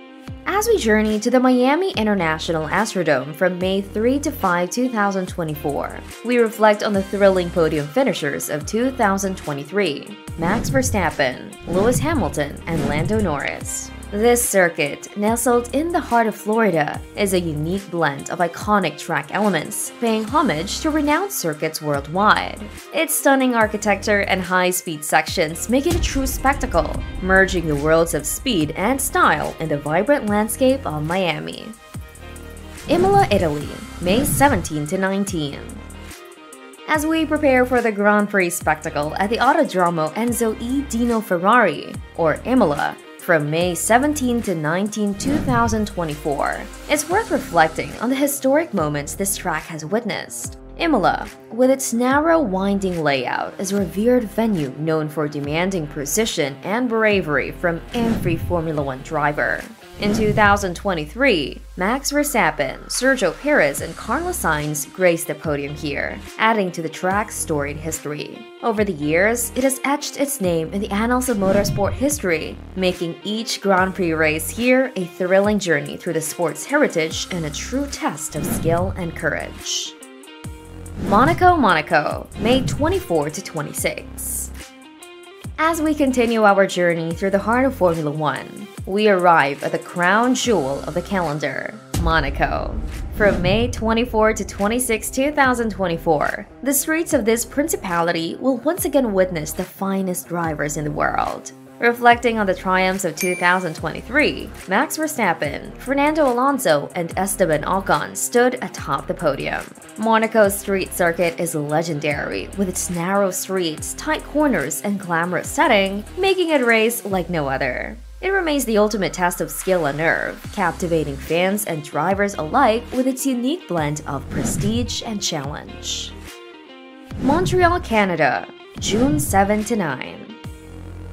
As we journey to the Miami International Autodrome from May 3 to 5, 2024, we reflect on the thrilling podium finishers of 2023 Max Verstappen, Lewis Hamilton, and Lando Norris. This circuit, nestled in the heart of Florida, is a unique blend of iconic track elements, paying homage to renowned circuits worldwide. Its stunning architecture and high-speed sections make it a true spectacle, merging the worlds of speed and style in the vibrant landscape of Miami. Imola, Italy, May 17 to 19. as we prepare for the Grand Prix spectacle at the Autodromo Enzo E. Dino Ferrari, or Imola, from May 17 to 19, 2024. It's worth reflecting on the historic moments this track has witnessed. Imola, with its narrow, winding layout, is a revered venue known for demanding precision and bravery from every Formula One driver. In 2023, Max Verstappen, Sergio Perez, and Carlos Sainz graced the podium here, adding to the track's storied history. Over the years, it has etched its name in the annals of motorsport history, making each Grand Prix race here a thrilling journey through the sport's heritage and a true test of skill and courage. Monaco, Monaco, May 24 to 26. As we continue our journey through the heart of Formula One, we arrive at the crown jewel of the calendar, Monaco. From May 24 to 26, 2024, the streets of this principality will once again witness the finest drivers in the world. Reflecting on the triumphs of 2023, Max Verstappen, Fernando Alonso, and Esteban Ocon stood atop the podium. Monaco's street circuit is legendary, with its narrow streets, tight corners, and glamorous setting, making it a race like no other. It remains the ultimate test of skill and nerve, captivating fans and drivers alike with its unique blend of prestige and challenge. Montreal, Canada, June 7 to 9